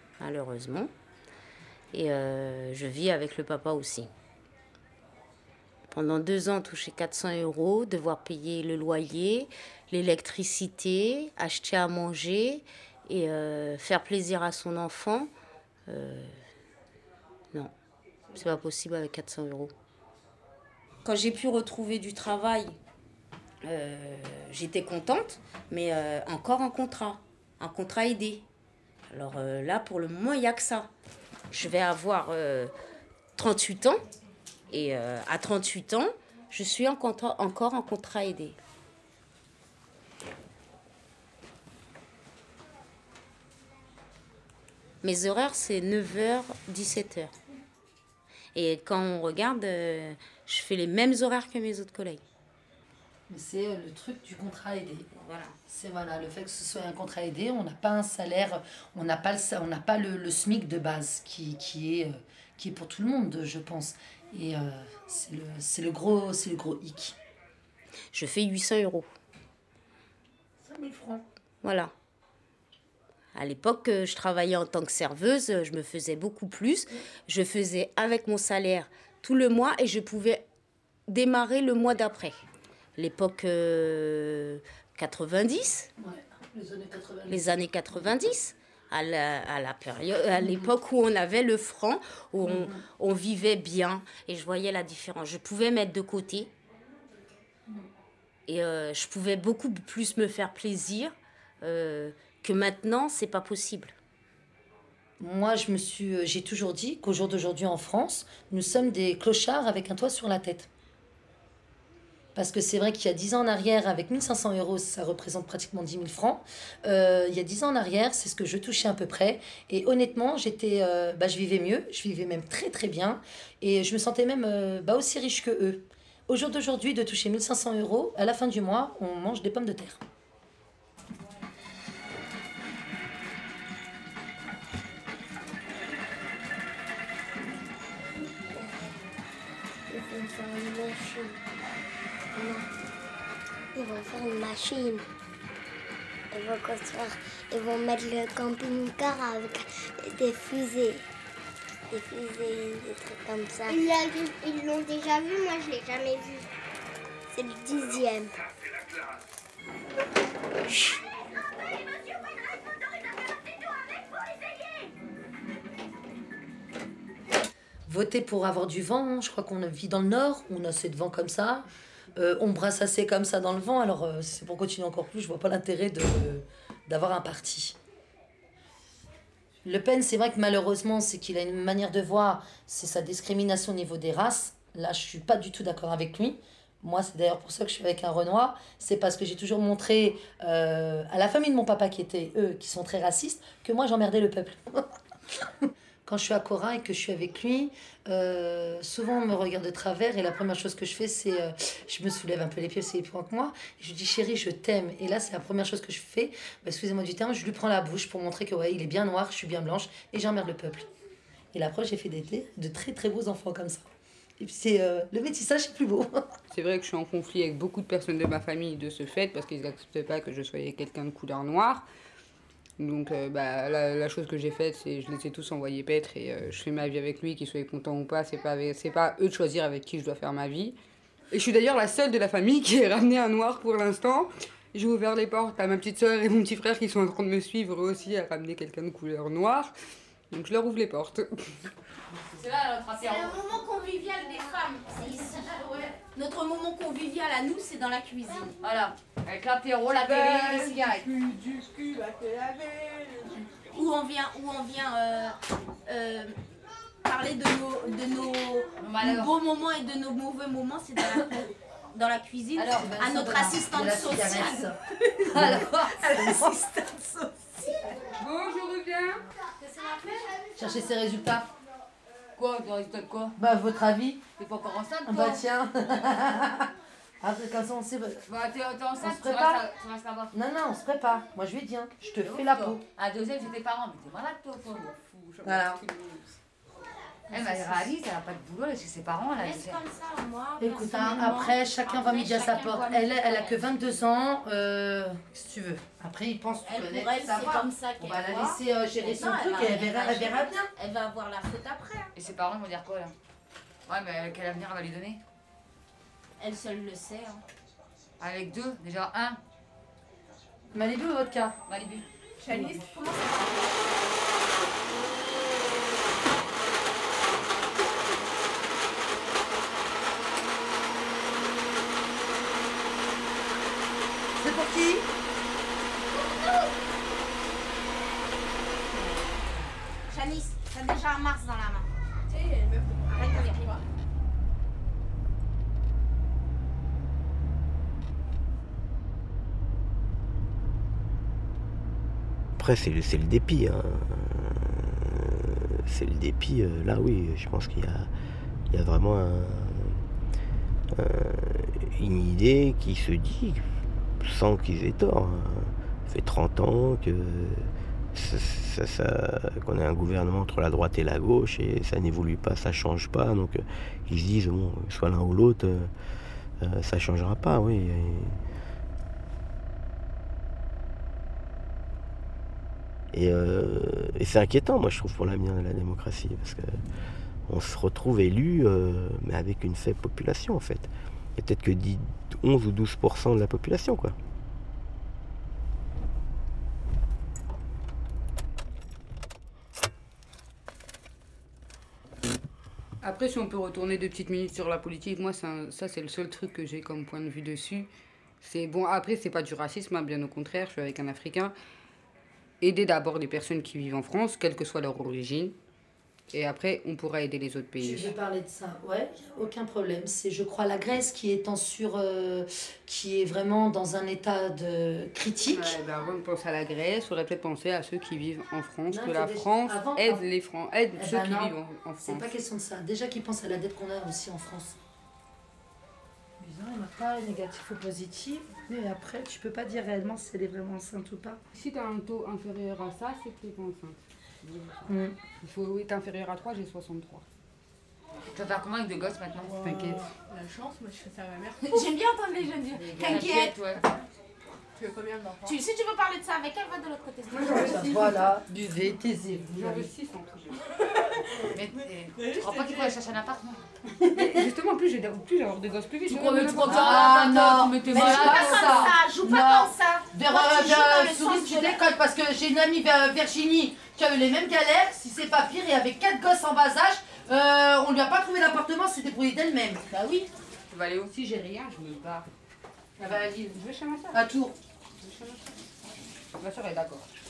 malheureusement. Et euh, je vis avec le papa aussi. Pendant deux ans, toucher 400 euros, devoir payer le loyer, l'électricité, acheter à manger et euh, faire plaisir à son enfant. non, c'est pas possible avec 400 euros. Quand j'ai pu retrouver du travail, euh, j'étais contente, mais euh, encore en contrat, un contrat aidé. Alors euh, là, pour le moment, il n'y a que ça. Je vais avoir euh, 38 ans et à 38 ans, je suis en encore en contrat aidé. Mes horaires, c'est 9h, 17h. Et quand on regarde, euh, je fais les mêmes horaires que mes autres collègues. Mais c'est euh, le truc du contrat aidé. Voilà. C'est voilà, le fait que ce soit un contrat aidé, on n'a pas un salaire, on n'a pas, le, on n'a pas le, le SMIC de base qui, qui, est, euh, qui est pour tout le monde, je pense. Et euh, c'est le, c'est le, gros, c'est le gros hic. Je fais 800 euros. 5000 francs. Voilà. À l'époque, euh, je travaillais en tant que serveuse, euh, je me faisais beaucoup plus. Je faisais avec mon salaire tout le mois et je pouvais démarrer le mois d'après. L'époque euh, 90, Ouais, les années 80. les années 90, à la, à la période, à l'époque où on avait le franc, où on, on vivait bien et je voyais la différence. Je pouvais mettre de côté et euh, je pouvais beaucoup plus me faire plaisir euh, que maintenant, c'est pas possible. Moi, je me suis, euh, j'ai toujours dit qu'au jour d'aujourd'hui en France, nous sommes des clochards avec un toit sur la tête. Parce que c'est vrai qu'il y a 10 ans en arrière, avec 1500 euros, ça représente pratiquement 10 000 francs. Euh, il y a 10 ans en arrière, c'est ce que je touchais à peu près. Et honnêtement, j'étais, euh, bah, je vivais mieux, je vivais même très très bien. Et je me sentais même euh, bah, aussi riche que eux. Au jour d'aujourd'hui, de toucher 1500 euros, à la fin du mois, on mange des pommes de terre. Faire une machine. Non. Ils vont faire une machine. Ils vont construire. Ils vont mettre le camping-car avec des fusées. Des fusées, des trucs comme ça. Ils l'ont déjà vu, moi je l'ai jamais vu. C'est le dixième. Voter pour avoir du vent. hein. Je crois qu'on vit dans le nord, on a assez de vent comme ça. Euh, on brasse assez comme ça dans le vent. Alors, euh, c'est pour continuer encore plus, je vois pas l'intérêt de, d'avoir un parti. Le Pen, c'est vrai que malheureusement, c'est qu'il a une manière de voir, c'est sa discrimination au niveau des races. Là, je suis pas du tout d'accord avec lui. Moi, c'est d'ailleurs pour ça que je suis avec un Renoir. C'est parce que j'ai toujours montré euh, à la famille de mon papa, qui étaient eux, qui sont très racistes, que moi, j'emmerdais le peuple. Quand je suis à Cora et que je suis avec lui, euh, souvent on me regarde de travers et la première chose que je fais, c'est euh, je me soulève un peu les pieds, c'est plus que moi. Et je dis chérie, je t'aime. Et là, c'est la première chose que je fais. Bah, Excusez-moi du terme, je lui prends la bouche pour montrer que ouais, il est bien noir, je suis bien blanche et j'emmerde le peuple. Et après, j'ai fait des de très très beaux enfants comme ça. Et puis c'est euh, le métissage, c'est plus beau. C'est vrai que je suis en conflit avec beaucoup de personnes de ma famille de ce fait parce qu'ils n'acceptaient pas que je sois quelqu'un de couleur noire. Donc euh, bah, la, la chose que j'ai faite, c'est je les ai tous envoyés paître et euh, je fais ma vie avec lui, qu'ils soient contents ou pas. C'est pas, c'est pas eux de choisir avec qui je dois faire ma vie. Et je suis d'ailleurs la seule de la famille qui est ramenée un noir pour l'instant. J'ai ouvert les portes à ma petite soeur et mon petit frère qui sont en train de me suivre eux aussi à ramener quelqu'un de couleur noire. Donc je leur ouvre les portes. C'est là notre C'est le moment convivial des femmes. Notre moment convivial à nous, c'est dans la cuisine. Voilà. Avec l'apéro, la télé, les cigarettes. Où on vient, où on vient euh, euh, parler de nos, de nos beaux moments et de nos mauvais moments, c'est dans la, dans la cuisine. Alors, à notre assistante sociale. Alors, à l'assistante sociale. Bon, je reviens. Cherchez ses résultats. Quoi Tu résultats de quoi Bah, votre avis T'es pas encore enceinte, Ah toi Bah, tiens. Après, comme ça, on sait. bah, Bah, t'es t'es On enceinte, se tu restes, prépare à- tu restes là-bas. Non, non, on se prépare. Moi, je vais dire, je te fais la peau. À deuxième, j'ai tes parents, mais t'es malade, toi, toi. Voilà. Elle m'a réalise, elle a pas de boulot, elle est chez ses parents, là. Laisse comme ça, moi. Écoute, hein, après, chacun va midi à sa porte. Elle, elle a que 22 ans, euh, si tu veux? Après, il pense que Elle, tu pour connais, elle, ça c'est va. comme ça On qu'elle va la laisser euh, gérer son Non, truc va- et elle verra, elle bien. Elle va avoir la faute après. hein. Et ses parents vont dire quoi, là? Ouais, mais quel avenir elle va lui donner? Elle seule le sait. hein. Avec deux, déjà un. Malibu ou vodka? Malibu. Chalice, comment pour qui Chalice, Mars dans la main. Arrête. Après, c'est le, c'est le dépit. hein. C'est le dépit. euh, Là, oui, je pense qu'il y a, il y a vraiment un- un- une idée qui se dit, sans qu'ils aient tort. hein. Ça fait 30 ans que qu'on a un gouvernement entre la droite et la gauche et ça n'évolue pas, ça change pas. Donc, euh, ils se disent, bon, soit l'un ou l'autre, euh, euh, ça changera pas, oui. Et- euh, et c'est inquiétant, moi, je trouve, pour l'avenir de la démocratie, parce que on se retrouve élu, mais avec une faible population, en fait. Peut-être que 10, 11 ou 12% de la population, quoi. Après, si on peut retourner deux petites minutes sur la politique, moi, ça, c'est le seul truc que j'ai comme point de vue dessus. C'est bon, après, c'est pas du racisme, hein, bien au contraire, je suis avec un Africain. Aider d'abord les personnes qui vivent en France, quelle que soit leur origine. Et après, on pourra aider les autres Je pays. vais parler de ça, ouais, aucun problème. C'est, je crois, la Grèce qui est en sur, euh, qui est vraiment dans un état de critique. Ouais, ben avant de penser à la Grèce, il faudrait peut-être penser à ceux qui vivent en France, Non, que la France avant- aide avant- les Fran- aide Eh ceux ben qui non, vivent en, en C'est France. pas question de ça. Déjà qu'ils pensent à la dette qu'on a aussi en France. Bizarre, il n'y a pas négatif ou positif, mais après, tu peux pas dire réellement si elle est vraiment enceinte ou pas. Si tu as un taux inférieur à ça, c'est que tu pas enceinte. Mm. Il faut être inférieur à 3, j'ai 63. Tu vas faire comment avec deux gosses maintenant T'inquiète. La chance, moi je fais ça à ma mère. J'aime bien entendre les jeunes dire T'inquiète. ouais. Tu veux combien d'enfants Tu, si tu veux parler de ça avec elle, va de l'autre côté. Voilà, buvez, taisez-vous. J'en veux 6 en tout. Mais euh, tu crois pas qu'il faut aller chercher un appart, non Justement, plus j'ai plus j'ai des gosses plus vite. Tu je crois, mais tu crois que Ah, tu non, tu mais malade je Pas comme ça. ça, joue pas Non. comme ça. Vers, tu euh, Souris, tu de déconnes parce que j'ai une amie vers Virginie qui a eu les mêmes galères. Si c'est pas pire, et avec quatre gosses en bas âge, euh, on lui a pas trouvé d'appartement, c'est débrouillé d'elle-même. Bah oui. Tu vas aller où Si j'ai rien, je me barre. Ah bah, vas-y. Je vais chez ma soeur. À Tours. Ma soeur est d'accord.